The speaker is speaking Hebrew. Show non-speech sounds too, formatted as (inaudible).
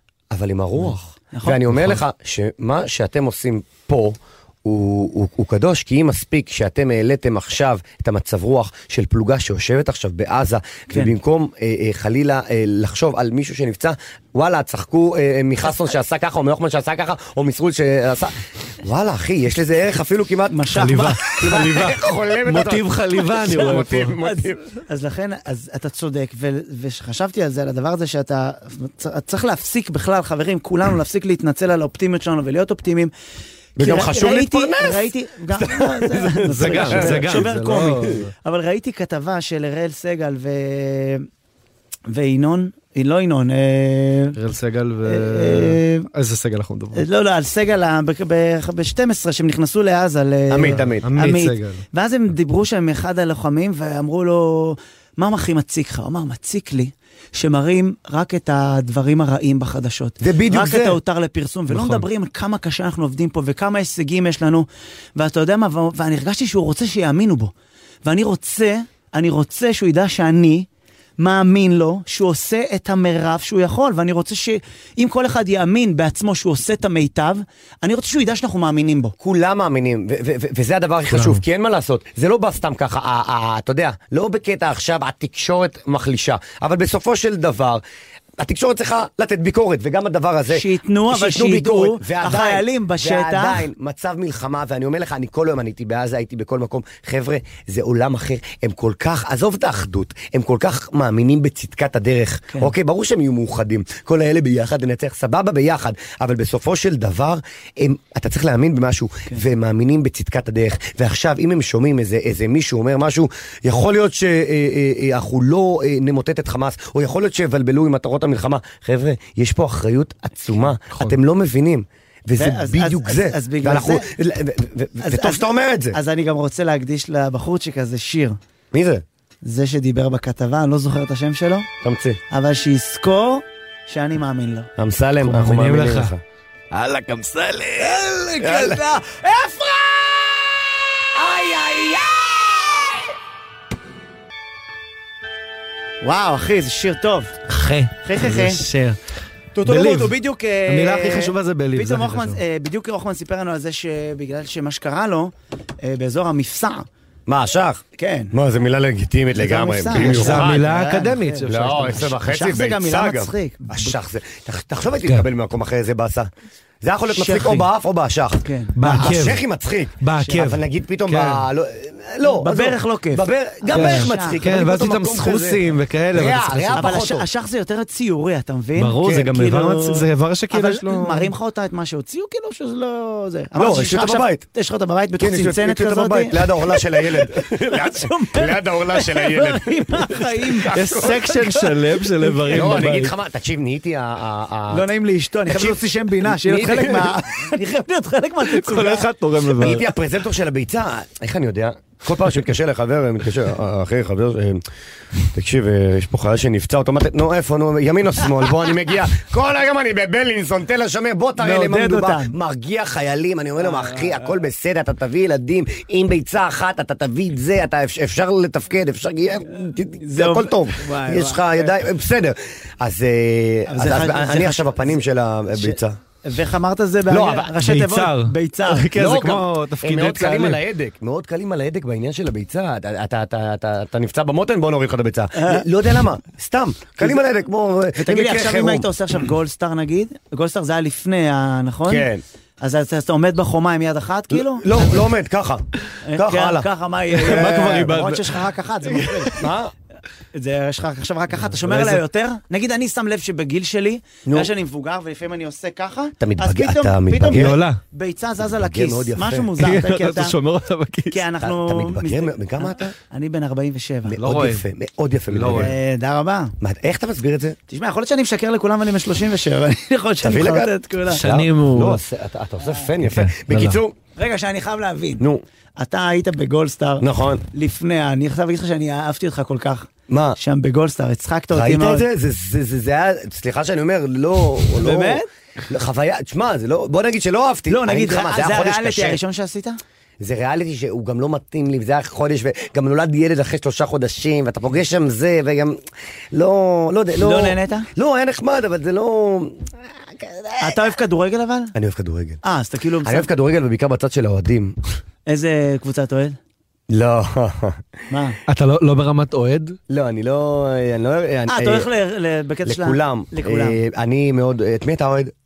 אבל עם הרוח. נכון, ואני אומר נכון. לך שמה שאתם עושים פה הוא, הוא, הוא קדוש, כי אם מספיק שאתם העליתם עכשיו את המצב רוח של פלוגה שיושבת עכשיו בעזה, כן. ובמקום אה, אה, חלילה אה, לחשוב על מישהו שנפצע, וואלה, צחקו אה, אה, מחסון שעשה ככה, או מנחמן שעשה ככה, או מסרול שעשה... וואלה, אחי, יש לזה ערך אפילו כמעט... משך חליבה, (laughs) כמעט חליבה. חולם את מוטיב חליבה אני רואה פה. מוטיב, מוטיב. אז, אז לכן, אז אתה צודק, ו- וחשבתי על זה, על הדבר הזה שאתה צ- צריך להפסיק בכלל, חברים, כולנו להפסיק להתנצל על האופטימיות שלנו ולהיות אופטימיים. כי וגם ר- חשוב ראיתי- להתפרנס. ראיתי, גם, לא, זה- זה גם, שובר- זה גם, זה שובר לא- קומי. אבל ראיתי כתבה של אראל סגל ו... וינון, לא ינון, אה, אראל סגל ו... Eh, אה, איזה סגל אנחנו מדברים? לא, לא, על סגל ב-12 שהם נכנסו לעזה. ל- עמית, עמית. עמית סגל. ואז הם דיברו שם עם אחד הלוחמים ואמרו לו, מה הכי מציק לך? הוא אמר, מציק לי שמראים רק את הדברים הרעים בחדשות. זה בדיוק רק זה. רק את ההותר לפרסום, ולא נכון. מדברים על כמה קשה אנחנו עובדים פה וכמה הישגים יש לנו. ואתה יודע מה, ו- ואני הרגשתי שהוא רוצה שיאמינו בו. ואני רוצה, אני רוצה שהוא ידע שאני... מאמין לו שהוא עושה את המרב שהוא יכול, ואני רוצה שאם כל אחד יאמין בעצמו שהוא עושה את המיטב, אני רוצה שהוא ידע שאנחנו מאמינים בו. כולם מאמינים, ו- ו- ו- וזה הדבר הכי חשוב, כי אין מה לעשות, זה לא בא סתם ככה, ה- ה- אתה יודע, לא בקטע עכשיו התקשורת מחלישה, אבל בסופו של דבר, התקשורת צריכה לתת ביקורת, וגם הדבר הזה, שייתנו, אבל שייתנו שידעו, ביקורת, ועדיין- החיילים בשטח. ועדיין, מצב מלחמה, ואני אומר לך, אני כל היום, אני הייתי בעזה, הייתי בכל מקום, חבר'ה, זה עולם אחר, הם כל כך, עזוב את האחדות, הם כל כך מאמינים בצדקת הדרך, כן. אוקיי? אוקיי, ברור שהם יהיו מאוחדים. כל האלה ביחד, ננצח סבבה ביחד, אבל בסופו של דבר, הם, אתה צריך להאמין במשהו, כן. והם מאמינים בצדקת הדרך. ועכשיו, אם הם שומעים איזה, איזה מישהו אומר משהו, יכול להיות שאנחנו אה, אה, אנחנו לא אה, נמוטט את חמאס, או יכול להיות שיבלבלו עם מטרות המלחמה. חבר'ה, יש פה אחריות עצומה, נכון. אתם לא מבינים. וזה ואז- בדיוק אז- זה. אז- אז בגלל ואנחנו- זה- ו- ו- ו- אז- וטוב אז- שאתה אומר את זה. אז אני גם רוצה להקדיש לבחורצ'יק הזה שיר. מי זה? זה שדיבר בכתבה, אני לא זוכר את השם שלו, תמציא. אבל שיזכור שאני מאמין לו. אמסלם, אנחנו מאמינים מאמינים לך. לך. אהלן, אמסלם. יאללה. וואו, אחי, זה שיר טוב. אחי. אחי, אחי, אחי. איזה שיר. בליב. בליב. הוא בדיוק... אה, המילה הכי חשובה זה בליב, זה פתאום הכי הוחמן, חשוב. אה, בדיוק הוחמן סיפר לנו על זה שבגלל שמה שקרה לו, אה, באזור המפסע, מה, שח? כן. מה, זו מילה לגיטימית זה לגמרי. המפסע. במיוחד. זו המילה אה, האקדמית כן. שאפשר לא, להשתמש. עשר וחצי, אשך זה גם מילה ביצה גם. מצחיק. אשך זה, תח- תחשוב הייתי כן. מקבל ממקום אחר זה באסה. זה יכול להיות מצחיק שחי. או באף או באשך. כן. בעקב. השחי מצחיק. בעקב. אבל נגיד פתאום ב... כן. לא, לא. עזוב. בברך לא כיף. בבר- גם כן. בערך מצחיק. כן, אבל ואז פתאום פתאום מקום סחוסים וכאלה. ריאה, ואז ריאה. אבל פחות הש- טוב. השח זה יותר ציורי, אתה מבין? ברור, זה כן, גם כאילו- איבר מצ- זה איבר שכאילו יש לו- אבל מראים לך אותה את מה שהוציאו, כאילו שזה לא... זה. לא, אמרת יש שיש לך אותה עכשיו- בבית. יש לך אותה בבית כזה. בתוך כן, יש לי- צנצנת יש לי אותה כזאת? בבית, ליד העורלה של הילד. (laughs) ליד- שומר. ליד העורלה של (laughs) הילד. בחיים. (laughs) יש סקשן שלם של איברים לא, אני אגיד בבית. לך מה, תקשיב, נהייתי ה- ה... ה- לא נעים לאשתו, אני חייב תקשיב, להוציא שם בינה, שיהיה להיות מי- חלק (laughs) מה... אני חייב להיות חלק כל מהתצוגה. אחד תורם לבר. הייתי הפרזנטור של הביצה, איך אני יודע? כל פעם שמתקשר לחבר, מתקשר, אחי, חבר, אה, תקשיב, אה, יש פה חייל שנפצע אוטומטית, נו, איפה, נו, ימין או שמאל, בוא, אני מגיע. כל היום אני בבלינסון, תל השומר, בוא תראה לי מה מעודד מדובר. אותם. מרגיע חיילים, אני אומר לו, אחי, הכל בסדר, אתה תביא ילדים, עם ביצה אחת, אתה תביא את זה, אתה אפ- אפשר לתפקד, אפשר, זה הכל עובד. טוב. וואי, יש לך ידיים, בסדר. אז אה, אבל זה אז- אז אחד- זה אני אחד- עכשיו בפנים של הביצה. ואיך אמרת זה? לא, באנגלית? אבל- ראשי תיבות? ביצהר. ביצהר. (laughs) כן, זה לא, כמו גם- תפקידי הם מאוד קלים צה"לים. על ההדק, מאוד קלים על ההדק בעניין של הביצה. אתה- אתה- אתה- אתה- אתה נפצע במותן, בוא נוריד לך את הביצה. לא יודע למה, (laughs) סתם, קלים על ההדק, כמו... אה. ותגיד לי, במקרה עכשיו אם חירום. היית עושה עכשיו גולדסטאר נגיד, גולדסטאר זה היה לפני, ה- נכון? כן. אז אז אתה עומד בחומה עם יד אחת, כאילו? לא, לא עומד, ככה. אה, כן, ככה, הלאה. ככה, (laughs) מה יהיה? מה כבר איבדת? למרות שיש לך רק אחת, זה מפריע. (laughs) מה? אה, זה, יש לך עכשיו רק אחת, אתה שומר איזה- עליה יותר? נגיד, אני שם לב שבגיל שלי, נו. בגלל שאני מבוגר, ולפעמים אני עושה ככה, אתה מתבגר, אז פתאום- אתה פתאום מתבגר. היא עולה. ביצה זזה מתבגר לכיס, מאוד יפה. משהו מוזר, (laughs) (laughs) אתה- כי אתה... שומר אותה בכיס. כי אתה אנחנו... אתה מתבגר? מסתכל- מכמה אתה? אני בן 47. מאוד לא רואה. יפה, מאוד יפה. לא מתבגר. רואה. אה, תודה רבה. מה, איך אתה מסביר את זה? תשמע, יכול להיות שאני משקר לכולם ואני בן 37, יכול להיות שאני תביא מחרטט לגן. את כולם. שנים הוא- לא, אתה אתה עושה פן יפה. כן, לא, לא. בקיצור, רגע, שאני חייב להבין. נו, אתה היית בגולדסטאר. נכון. לפני, אני חייב להגיד לך שאני אהבתי אותך כל כך. מה? שם בגולדסטאר, הצחקת אותי ראית מאוד. את זה? זה- זה- זה זה היה, סליחה שאני אומר, לא... לא- באמת? לא, חוויה, תשמע, זה לא, בוא נגיד שלא אהבתי. לא, אני נגיד, אגיד לך מה, זה היה חודש הריאליטי קשה. הראשון שעשית? זה ריאליטי שהוא גם לא מתאים לי, וזה היה חודש, וגם נולד ילד אחרי שלושה חודשים, ואתה פוגש שם זה, וגם... לא, לא יודע, לא... לא נהנית? לא, היה נחמד, אבל זה לא... אתה אוהב כדורגל אבל? אני אוהב כדורגל. אה, אז אתה כאילו... אני אוהב כדורגל, ובעיקר בצד של האוהדים. (laughs) איזה קבוצה אתה אוהד? לא. מה? אתה לא- לא ברמת אוהד? לא, אני לא... אני לא... אה, אתה הולך ל- ל- בקטע של... ה- לכולם. לכולם. אה, אני מאוד... את מי אתה אוהד?